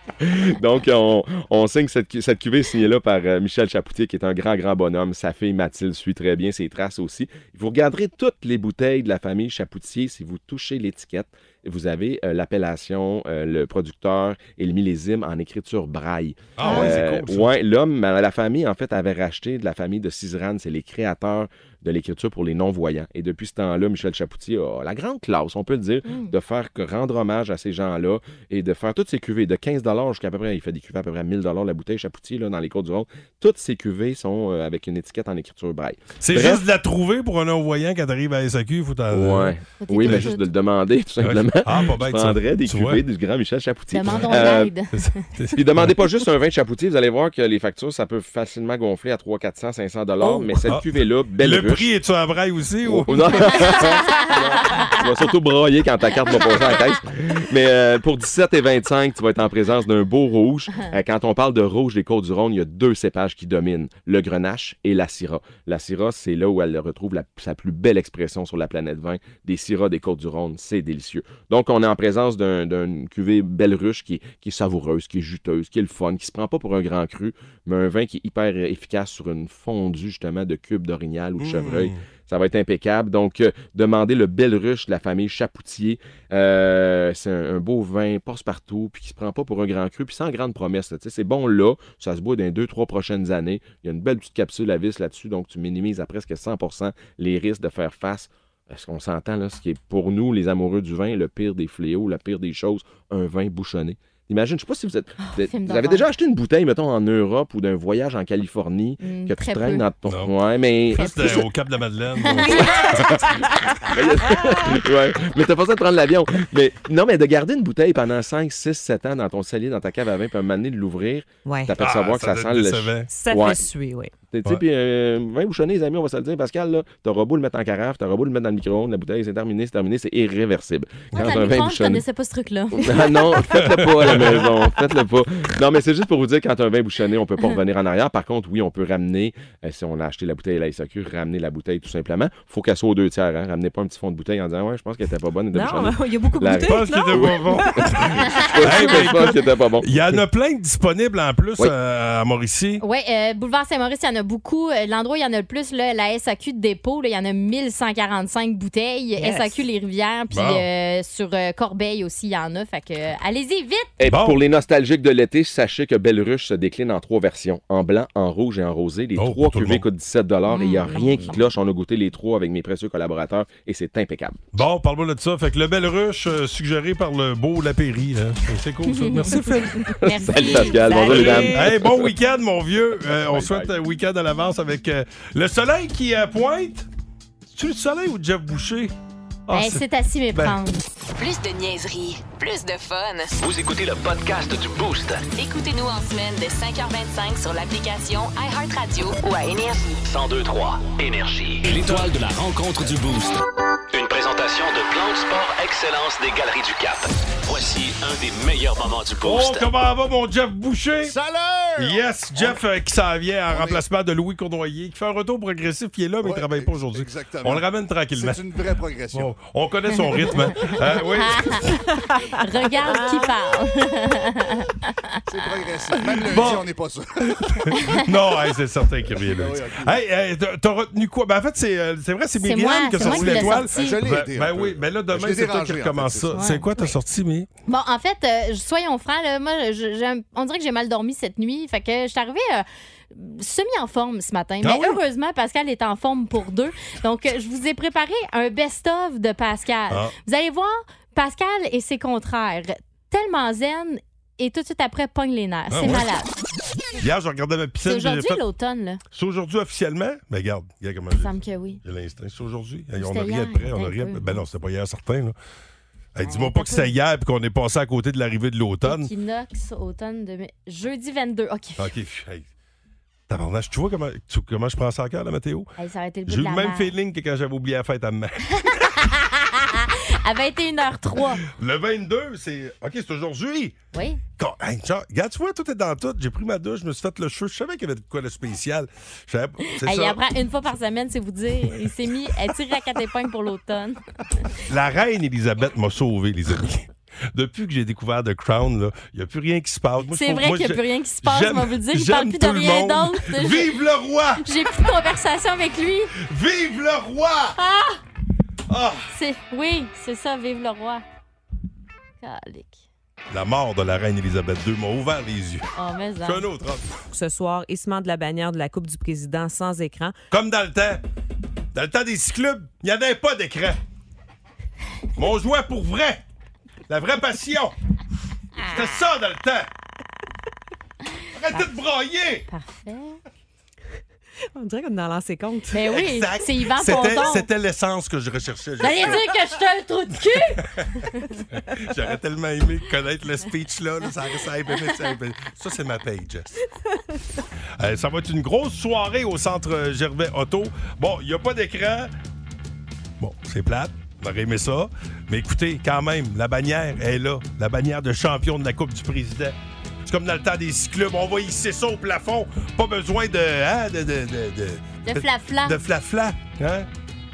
Donc, on, on signe cette, cu- cette cuvée signée là par euh, Michel Chapoutier, qui est un grand, grand bonhomme. Sa fille Mathilde suit très bien ses traces aussi. Vous regarderez toutes les bouteilles de la famille Chapoutier si vous touchez l'étiquette. vous avez euh, l'appellation, euh, le producteur et le millésime en écriture braille. Ah ouais, c'est cool, ça. ouais, l'homme, euh, la famille, en fait, avait racheté de la famille de Cizeran, c'est les créateurs de l'écriture pour les non-voyants. Et depuis ce temps-là, Michel Chapoutier a la grande classe, on peut le dire, Mm. de faire que- rendre hommage à ces gens-là et de faire toutes ces cuvées de 15 jusqu'à à peu près, il fait des cuvées à peu près à 1000 la bouteille Chapoutier là, dans les côtes du Rhône. Toutes ces cuvées sont euh, avec une étiquette en écriture braille. C'est Bref, juste de la trouver pour un non-voyant quand t'arrives à SAQ, il faut t'en. Ouais. Oui, mais juste de le demander, tout simplement. Ah, pas bête, Je ça. prendrais des Tu vois. cuvées du grand Michel Chapoutier. Demandons Euh, l'aide. Puis demandez pas juste un vin de Chapoutier, vous allez voir que les factures, ça peut facilement gonfler à 300, 400, 500 dollars, mais cette Ah. cuvée-là, belle Le ruche. prix est-tu en braille aussi? ou- Oh, non. tu vas surtout broyer quand ta carte va passer à la caisse. Mais euh, pour 17 et 25, tu vas être en présence d'un beau rouge. Euh, quand on parle de rouge des Côtes-du-Rhône, il y a deux cépages qui dominent, le grenache et la syrah. La syrah, c'est là où elle retrouve la- sa plus belle expression sur la planète vin. Des syrahs des Côtes-du-Rhône, c'est délicieux. Donc, on est en présence d'un- d'une cuvée belle ruche qui, qui est savoureuse, qui est juteuse, qui est le fun, qui se prend pas pour un grand cru, mais un vin qui est hyper efficace sur une fondue, justement, de cubes d'orignal ou de chevreuil. Mm. Ça va être impeccable. Donc, euh, demandez le bel ruche de la famille Chapoutier. Euh, c'est un, un beau vin, passe-partout, puis qui se prend pas pour un grand cru, puis sans grande promesse. là. Tu sais, C'est bon là, ça se boit dans les deux, trois prochaines années. Il y a une belle petite capsule à vis là-dessus, donc tu minimises à presque 100 les risques de faire face. Est-ce qu'on s'entend là, ce qui est pour nous, les amoureux du vin, le pire des fléaux, la pire des choses, un vin bouchonné. Imagine, je sais pas si vous êtes. vous êtes- film vous avez d'horreur. déjà acheté une bouteille, mettons, en Europe ou d'un voyage en Californie Mm, que très tu traînes peu. dans ton. Ouais, mais. Ça, c'était au Cap de la Madeleine. Ouais. Mais t'as pas ça de prendre l'avion. Mais non, mais de garder une bouteille pendant 5, 6, 7 ans dans ton cellier, dans ta cave à vin, puis à un moment donné de l'ouvrir, Ouais. t'apercevoir Ah, que ça ça, doit sent être le. décevant. ch- Ça fait suer, ouais. Tu sais, Ouais. puis euh, vin bouchonné, les amis, on va se le dire, Pascal, là, t'auras beau le mettre en carafe, t'auras beau le mettre dans le micro-ondes, la bouteille, c'est terminé, c'est terminé, c'est irréversible. Moi, dans le micro-ondes, je connaissais pas ce truc-là. Ah non, faites-le pas à la maison. Faites-le pas. Non, mais c'est juste pour vous dire, quand un vin bouchonné, on peut pas revenir en arrière. Par contre, oui, on peut ramener, euh, si on a acheté la bouteille à la SAQ, ramener la bouteille tout simplement. faut qu'elle soit aux deux tiers. Hein. Ramenez pas un petit fond de bouteille en disant, ouais, je pense qu'elle était pas bonne. elle était Non, bouchonnée. il y a beaucoup de La- bouteilles. non? Je pense qu'elle était pas bonne. Il y en a plein de disponibles en plus Oui. euh, à Mauricie. Oui, euh, Boulevard Saint-Maurice, il y en a beaucoup. Euh, L'endroit où il y en a le plus, là, la SAQ de dépôt, là, il y en a 1145 bouteilles. Yes. SAQ Les Rivières, puis Bon. euh, sur euh, Corbeil aussi, il y en a. Fait que euh, allez-y vite! Et puis, pour les nostalgiques de l'été, sachez que Belle Ruche se décline en trois versions en blanc, en rouge et en rosé. Les trois cuvées coûtent 17 et il n'y a rien qui cloche. On a goûté les trois avec mes précieux collaborateurs et c'est impeccable. Bon, parle-moi là de ça. Fait que le bel ruche euh, suggéré par le beau Lapéry. là. Fait que C'est cool ça. Merci Phil. Merci. Salut, Pascal. Bonjour, les dames. Hey, bon week-end, mon vieux. Euh, on souhaite un week-end à l'avance avec euh, le soleil qui euh, pointe. C'est-tu le soleil ou Jeff Boucher? Ah, Ben, c'est assis mes Ben, Plus de niaiserie, plus de fun. Vous écoutez le podcast du Boost. Écoutez-nous en semaine de 5h25 sur l'application iHeartRadio ou à Énergie. 1023 Énergie. L'étoile de la rencontre du Boost. Une présentation de Plan de Sport Excellence des Galeries du Cap. Voici un des meilleurs moments du Oh, Boost. comment va mon Jeff Boucher? Salut! Yes, Jeff euh, qui s'en vient en remplacement de Louis Cournoyer, qui fait un retour progressif, il est là, mais il travaille pas aujourd'hui. exactement. On le ramène tranquillement. C'est une vraie progression. On connaît son rythme. hein. Euh, oui. Regarde qui parle. C'est progressif. Même lundi, Bon. on n'est pas sûr. non, hey, c'est certain qu'il revient là. Ah oui, Hey, hey, t'as- t'as retenu quoi? Ben, en fait, c'est, euh, c'est vrai, c'est C'est Myriam moi, qui a c'est moi sorti qui l'ai l'étoile. sorti. Je l'ai Ben, été un ben peu. oui, ben là, Ben, je demain, l'ai c'est toi dérangé, qui en fait, recommence c'est ça. ça. C'est quoi, t'as sorti, mais? Bon, en fait, euh, soyons francs, là, moi, je- j'ai- on dirait que j'ai mal dormi cette nuit. Fait que je suis arrivée euh, semi en forme ce matin. Ah Mais oui? heureusement, Pascal est en forme pour deux. Donc, euh, je vous ai préparé un best-of de Pascal. Ah. Vous allez voir, Pascal et ses contraires. Tellement zen et tout de suite après, pogne les nerfs. Ah C'est ouais? malade. Hier, je regardais ma piscine. C'est puis j'ai aujourd'hui fait- l'automble, là. C'est aujourd'hui officiellement? Mais regarde, regarde comment Il me j'ai- semble que oui. J'ai l'instinct. C'est aujourd'hui. Hey, on C'était a rien hier, de prêt. On a un rien. peu. Ben non, c'était pas hier certain. Là. Hey, Dis-moi un pas que peu. c'était hier et qu'on est passé à côté de l'arrivée de l'automne. Equinox, automne, de... jeudi 22. OK. OK. Hey. Tabarnache, tu vois comment, tu- comment je prends ça en cœur, la météo? Hey, ça aurait été le bout J'ai eu de le la même merde. feeling que quand j'avais oublié la fête à ma mère. À 21h03. Le 22, c'est. OK, c'est aujourd'hui. Oui. Quand- hey, tiens, regarde, tu vois, tout est dans tout. J'ai pris ma douche, je me suis fait le cheveu. Je savais qu'il y avait de quoi de spécial. Je savais pas- C'est Hey, il ça. apprend une fois par semaine, c'est vous dire. Il s'est mis à tirer à quatre épingles pour l'automne. La reine Elisabeth m'a sauvé, les amis. Depuis que j'ai découvert The Crown, là, il n'y a plus rien qui se passe. Moi, je C'est trouve- vrai moi, qu'il n'y a je- plus rien qui se passe, je j'aime- vais vous le dire. Il j'aime parle plus de tout le rien monde. d'autre. Vive le roi! J'ai plus de conversation avec lui. Vive le roi! Ah! Ah! C'est- Oui, c'est ça, vive le roi. Calique. La mort de la reine Élisabeth II m'a ouvert les yeux. Oh, mais C'est un autre homme. Ce soir, hissement de la bannière de la Coupe du Président sans écran. Comme dans le temps. Dans le temps des cyclubes, il n'y avait pas d'écran. Mais on jouait pour vrai. La vraie passion. C'était ça dans le temps. Arrêtez de broyer. On dirait qu'on est dans l'ancien compte. Mais oui, Exact. c'est Yvan C'était- Ponton. C'était l'essence que je recherchais. J'allais dire que j'étais un trou de cul! J'aurais tellement aimé connaître le speech là. là, ça, ça, ça, ça, ça, c'est ma page. Jess. Euh, ça va être une grosse soirée au centre Gervais Auto. Bon, il n'y a pas d'écran. Bon, c'est plate. J'aurais aimé ça. Mais écoutez, quand même, la bannière est là. La bannière de champion de la Coupe du Président. C'est comme dans le temps des cyclubes. On va hisser ça au plafond. Pas besoin de. hein, de. De. De. De flafla. De flafla. Hein?